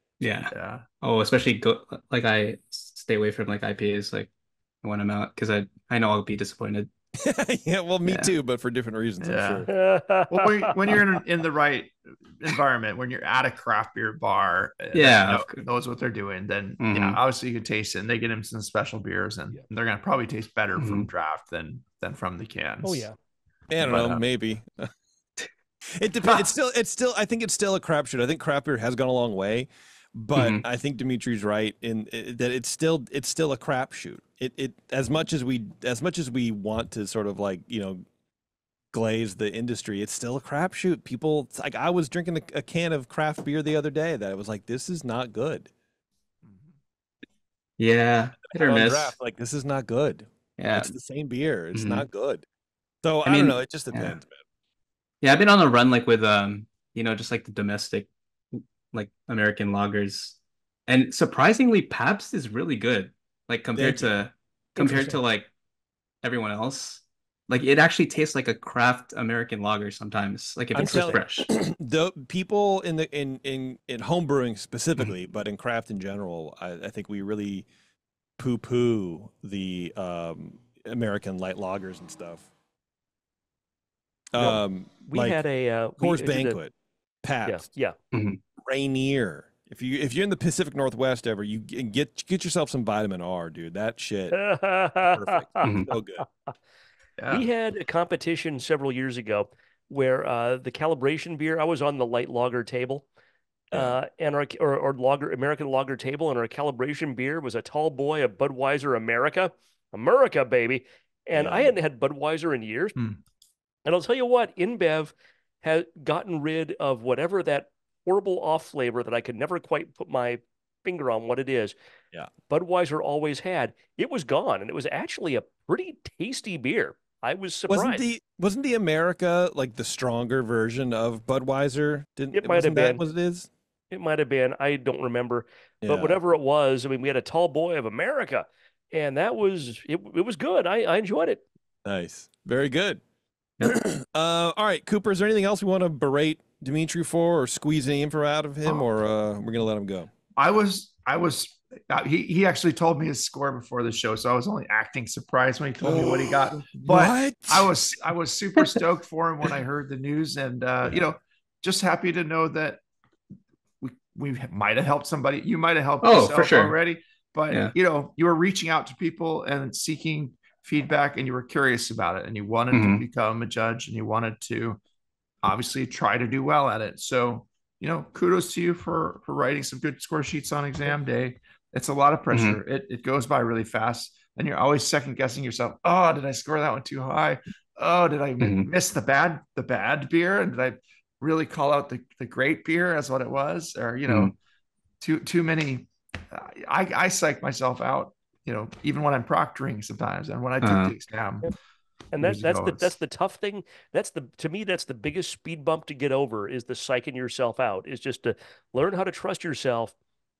Yeah. Yeah. Oh, especially go like I stay away from like IPAs like when I'm out because I I know I'll be disappointed. yeah well me Yeah. too but for different reasons Yeah. i'm sure Well, when, when you're in, in the right environment, when you're at a craft beer bar, uh, that Yeah, know- of knows what they're doing, then yeah, Mhm. obviously you can taste it. And they get them some special beers, and Yeah. they're gonna probably taste better from Mhm. draft than than from the cans. oh yeah. I don't But, know uh, maybe. It depends it's still it's still i think it's still a crapshoot. I think craft beer has gone a long way but Mhm. i think dimitri's right in i- that it's still it's still a crapshoot. It it as much as we as much as we want to sort of like you know glaze the industry it's still a crapshoot. People like i was drinking a, a can of craft beer the other day that I was like this is not good. Yeah, hit or miss. draft, like this is not good. Yeah, it's the same beer. It's Mhm. not good so i, I don't mean, know it just yeah. depends man yeah. I've been on a run like with um, you know, just like the domestic, like American lagers, and surprisingly, Pabst is really good. Like compared to compared to like everyone else. Like it actually tastes like a craft American lager sometimes. Like if I'm it's telling- fresh. the people in the in in in home brewing Mm-hmm. specifically, but in craft in general, I, I think we really poo poo the um, American light lagers and stuff. Well, Um, We like had a uh, we Coors did a- Banquet, yeah, Pabst, yeah. Rainier. If you if you're in the Pacific Northwest ever, you get get yourself some vitamin R, dude. That shit, perfect, Mhm. so good. Yeah. We had a competition several years ago where uh, the calibration beer, I was on the light lager table, uh, and our or, or lager American lager table, and our calibration beer was a tall boy of Budweiser America, America baby, and I hadn't had Budweiser in years. Hmm. And I'll tell you what, InBev has gotten rid of whatever that horrible off flavor that I could never quite put my finger on what it is. Yeah. Budweiser always had. It was gone, and it was actually a pretty tasty beer. I was surprised. Wasn't the wasn't the America like the stronger version of Budweiser? Didn't It might have been. what it is? It might have been. I don't remember. Yeah. But whatever it was, I mean, we had a tall boy of America, and that was it. It was good. I, I enjoyed it. Nice. Very good. Yep. uh, all right, Cooper, is there anything else we want to berate Dimitri for or squeeze any info out of him Oh. or uh, we're going to let him go? I was I was uh, he he actually told me his score before the show, so I was only acting surprised when he told me what he got. But what? I was I was super stoked for him when I heard the news, and uh, you know, just happy to know that we we might have helped somebody. You might have helped Oh, for yourself sure. already. but Yeah. you know, you were reaching out to people and seeking feedback and you were curious about it and you wanted Mhm. to become a judge and you wanted to obviously try to do well at it. So, you know, kudos to you for for writing some good score sheets on exam day. It's a lot of pressure. It it goes by really fast and you're always second guessing yourself. Oh, did I score that one too high? Oh, did I Mhm. miss the bad the bad beer? And did I really call out the, the great beer as what it was? Or, you know, too too many I I psych myself out, you know, even when I'm proctoring sometimes and when I took Uh-huh. the exam. And that, that's ago, the that's the tough thing. That's the to me that's the biggest speed bump to get over is the psyching yourself out. Is just to learn how to trust yourself